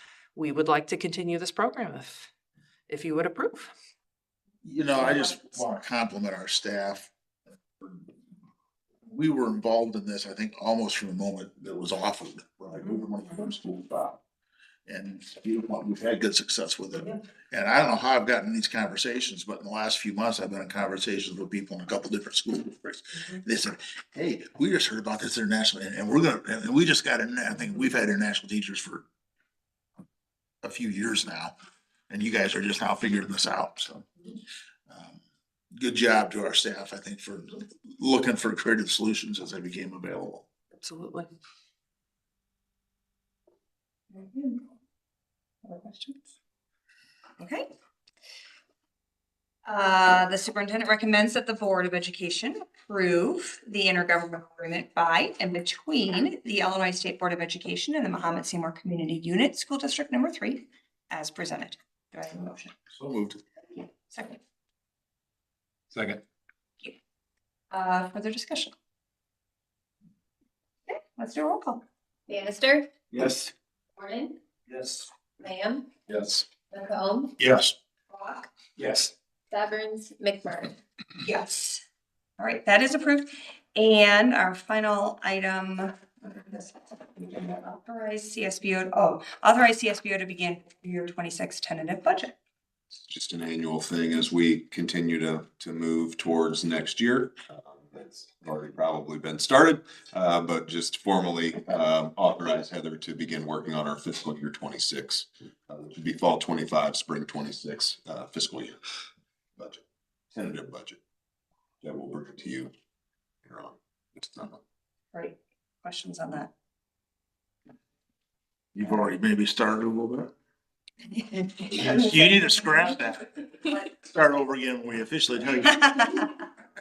we would like to continue this program if, if you would approve. You know, I just Yes. want to compliment our staff. We were involved in this, I think, almost from the moment that it was offered, when I moved my first school about. And you know, we've had good success with it. And I don't know how I've gotten these conversations, but in the last few months, I've been in conversations with people in a couple different school districts. They said, hey, we just heard about this international, and- and we're gonna, and and we just got in, I think we've had international teachers for a few years now, and you guys are just now figuring this out, so. um, Good job to our staff, I think, for looking for creative solutions as they became available. Absolutely. Very good. Other questions? Okay. Uh, the superintendent recommends that the Board of Education approve the intergovernmental agreement by and between the Illinois State Board of Education and the Mohammed Seymour Community Unit School District Number Three as presented. Do I have a motion? So moved. Second, Second. uh, further discussion? Okay, let's do a roll call. Bannister, Yes. Mormon, Yes. Lamb, Yes. McComb, Yes. Walk, Yes. Severns, McMurray. Yes. All right, that is approved. And our final item. Authorize CSBO, oh, authorize CSBO to begin year twenty-six tentative budget. It's just an annual thing as we continue to, to move towards next year. Um, That's already probably been started, uh, but just formally, um, authorize Heather to begin working on our fiscal year twenty-six. Uh, which would be fall twenty-five, spring twenty-six, uh, fiscal year budget, tentative budget. That will bring it to you. later on. It's not- Right, questions on that? You've already maybe started a little bit. Yes, You need to scratch that. Start over again when we officially tell you.